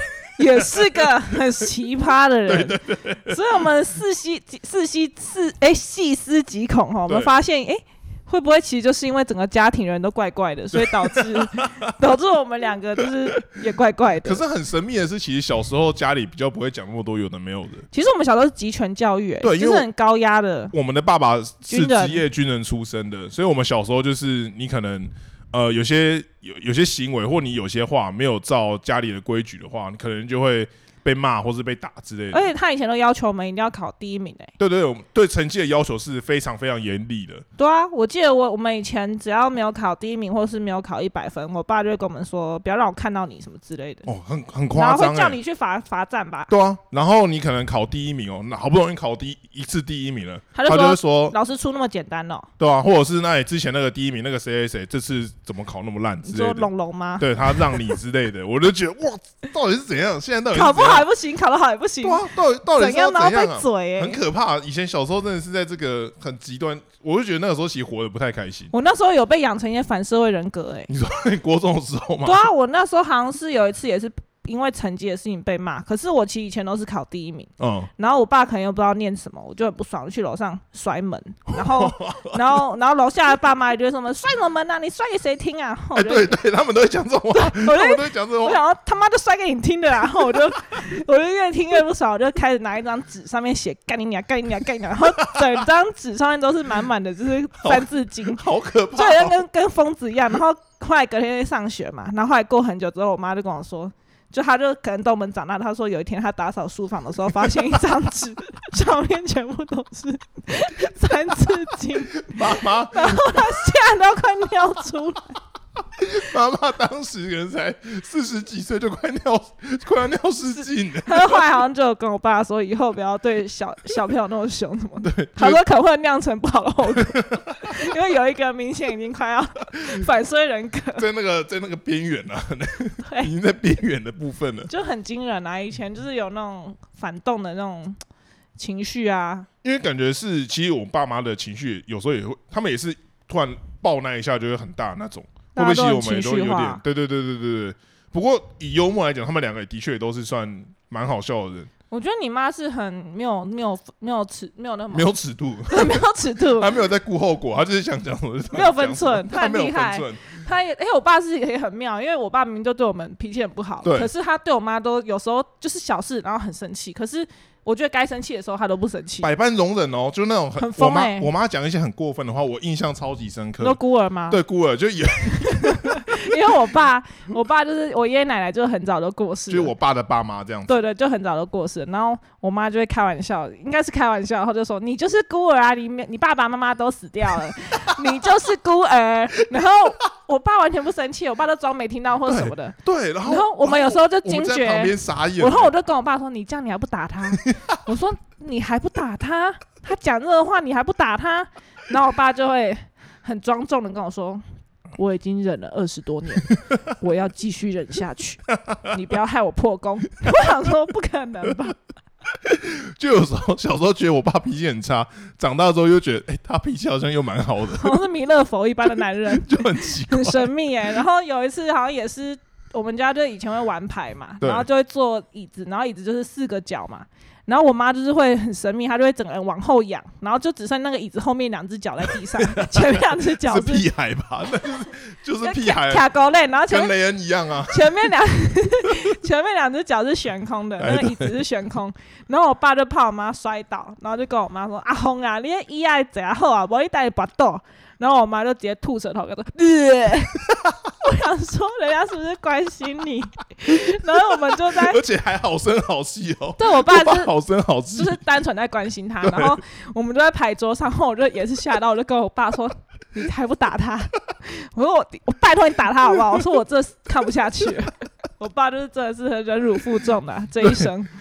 也是个很奇葩的人，所以我们四细四细四哎细思极恐哈，我们对发现哎。诶会不会其实就是因为整个家庭人都怪怪的，所以导致 导致我们两个就是也怪怪的可。是很神秘的是，其实小时候家里比较不会讲那么多有的没有的。其实我们小时候是集权教育、欸，对因为就是我很高压的，我们的爸爸是军人职业军人出身的，所以我们小时候就是你可能呃有些有有些行为或你有些话没有照家里的规矩的话，你可能就会被骂或是被打之类而的。且他以前都要求我们一定要考第一名、欸，对对，我们对成绩的要求是非常非常严厉的。对啊，我记得我我们以前只要没有考第一名或是没有考一百分，我爸就会跟我们说不要让我看到你什么之类的。哦，很很然夸后会张叫哎、欸。你去罚罚站吧。对啊，然后你可能考第一名哦，那好不容易考第一一次第一名了，他就说他就会说，老师出那么简单哦，对啊，或者是那你之前那个第一名那个谁谁谁，这次怎么考那么烂你之说类的，龙龙吗？对他让你之类的，我就觉得哇，到底是怎样？现在到底是考不怎样好也不行，考得好也不行对，啊，到底到底怎是要样怎然后样、被啊？嘴很欸。可怕、以前小时候真的是在这个很极端，我就觉得那个时候其实活得不太开心。我那时候有被养成一些反社会人格哎。你说你国中的时候嘛对，啊，我那时候好像是有一次也是因为成绩的事情被骂，可是我其实以前都是考第一名，嗯，然后我爸可能又不知道念什么，我就很不爽，我就去楼上甩门，然后然后然后楼下的爸妈也就会说什么摔什么门啊，你摔给谁听啊？哎、我就对对，他们都会讲这种话，我他就们都会讲这种我话。想要他妈就摔给你听的啦，啊然后我就我就越听越不爽，我就开始拿一张纸上面写干你娘干你娘干你娘，然后整张纸上面都是满满的就是三字经，好可就怕好像哦、跟跟疯子一样。然后后来隔天去上学嘛，然后后来过很久之后，我妈就跟我说。就她就可能等我们长大，她说有一天她打扫书房的时候，发现一张纸上面全部都是 三字经，妈妈她吓到快尿出来。妈妈当时可能才四十几岁，就快尿快要尿失禁 了。他后来好像就有跟我爸说，以后不要对小小朋友那么凶什么的。他就是说可能会酿成不好的后 果，因为有一个明显已经快要反社会人格，在那个在那个边缘啊，对已经在边缘的部分了。就很惊人啊！以前就是有那种反动的那种情绪啊，因为感觉是，其实我爸妈的情绪有时候也会，他们也是突然爆那一下就会很大那种。会不大会家其都实我很们也情都绪有点化？。对对对对对对。不过以幽默来讲，他们两个也的确也都是算蛮好笑的人，我觉得你妈是很没有没有没有尺没有那么没有尺度， 没有尺度，他没有在顾后果，他就是想讲什么就讲什么没有分寸他没有他很厉害分寸。他也，哎、我爸是也很妙，因为我爸明明就对我们脾气很不好，对可是他对我妈都有时候就是小事，然后很生气。可是我觉得该生气的时候他都不生气。百般容忍哦，就那种很我疯妈欸我妈讲一些很过分的话，我印象超级深你说刻。孤儿吗？，对，孤儿就有，因为我爸，我爸就是我爷爷奶奶，就很早就过世就了，是我爸的爸妈这样子。对对，就很早就过世了。然后我妈就会开玩笑，应该是开玩笑，然后就说你就是孤儿啊，你没你爸爸妈妈都死掉了， 你就是孤儿。然后我爸完全不生气，我爸都装没听到或者什么的。对，然后然后我们有时候就我们惊在觉，旁边傻眼，然后我就跟我爸说：“你这样你还不打他？”我说：“你还不打他？他讲这个话你还不打他？”然后我爸就会很庄重的跟我说：“我已经忍了二十多年，我要继续忍下去，你不要害我破功。” 我想说不可能吧？就有时候 小时候觉得我爸脾气很差，长大之后又觉得，哎、他脾气好像又蛮好的，好像是弥勒佛一般的男人，就很奇怪 很。神秘哎、然后有一次好像也是我们家就以前会玩牌嘛，对然后就会坐椅子，然后椅子就是四个角嘛，然后我妈就是会很神秘，她就会整个人往后仰，然后就只剩那个椅子后面两只脚在 地上，前面两只脚是是屁孩吧？ 那就是就是屁 孩，卡狗类，然后前跟面雷恩一样啊。前面两 前面两只脚是悬空的，哎那个椅子是悬空，然后我爸就怕我妈摔倒，然后就跟我妈说：“阿红啊，你的椅啊怎样好啊，我一带你拔倒。”然后我妈就直接吐舌头，跟我说：“ 呃、我想说人家是不是关心你？” 然后我们就 在而且还好声好气哦，对我我爸就爸是。好声好气就，是单纯在关心他，然后我们就在牌桌上，然后我就也是吓到，我就跟我爸说：“你还不打他？” 我说我：“我拜托你打他好不好？”我说：“我这看不下去了。” 我爸就是真的是很忍辱负重的啊、这一生，